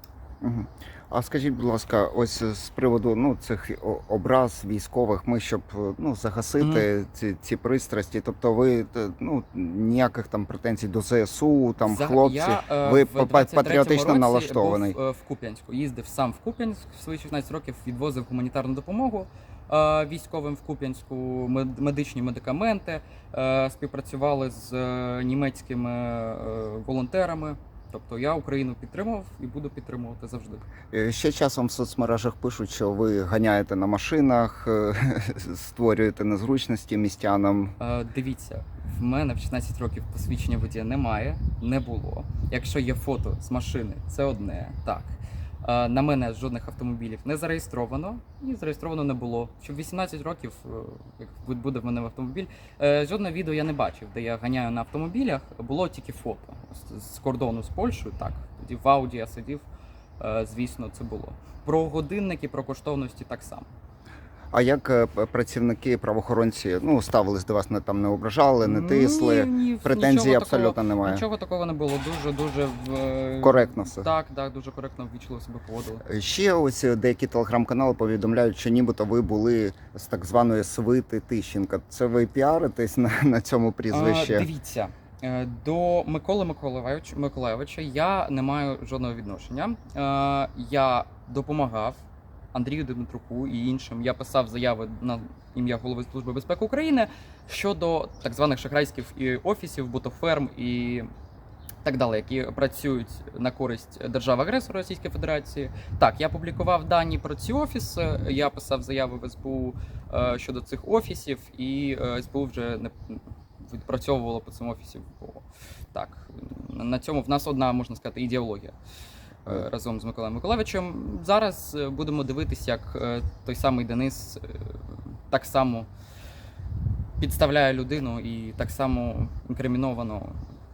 А скажіть, будь ласка, ось з приводу ну, цих образ військових, ми щоб ну, загасити ці, ці пристрасті, тобто ви е, ну, ніяких там претензій до ЗСУ, там За- хлопці, я, е, ви в па- 23-му патріотично році налаштований. Був, е, в Куп'янську. Їздив сам в Куп'янськ в свої 16 років, відвозив гуманітарну допомогу е, військовим в Куп'янську, мед- медичні медикаменти, е, співпрацювали з е, німецькими е, волонтерами. Тобто я Україну підтримував і буду підтримувати завжди. Е, Ще часом в соцмережах пишуть, що ви ганяєте на машинах, е, створюєте незручності містянам. Е, Дивіться, в мене в 16 років посвідчення водія немає, не було. Якщо є фото з машини, це одне. Так. Е, На мене жодних автомобілів не зареєстровано і зареєстровано не було. Щоб 18 років, е, як буде в мене в автомобіль, жодне жодного відео я не бачив, де я ганяю на автомобілях. Було тільки фото з- кордону з Польщею. Так, тоді в Ауді я сидів. е, Звісно, це було. Про годинники, про коштовності так само. А як е, працівники, правоохоронці ну, ставились до вас, не там не ображали, не тисли? Ні, ні, Претензій абсолютно такого, немає. Нічого такого не було. Дуже дуже в е, Коректно все. Так, так, дуже коректно ввічливо себе поводили. Ще ось е, деякі телеграм-канали повідомляють, що нібито ви були з так званої свити Тищенка. Це ви піаритесь на, на цьому прізвищі? А, дивіться. е, До Миколи Миколаївича я не маю жодного відношення. Е, Я допомагав Андрію Дмитруку і іншим. Я писав заяви на ім'я голови Служби безпеки України щодо так званих шахрайських і офісів, бутоферм і так далі, які працюють на користь держави-агресора Російської Федерації. Так, я публікував дані про ці офіси. Я писав заяви в СБУ е, щодо цих офісів, і е, СБУ вже не відпрацьовувало по цим офісам. Бо так на цьому в нас одна можна сказати ідеологія. Е, Разом з Миколаєм Миколаївичем. Зараз е, будемо дивитися, як е, той самий Денис е, так само підставляє людину і так само інкриміновано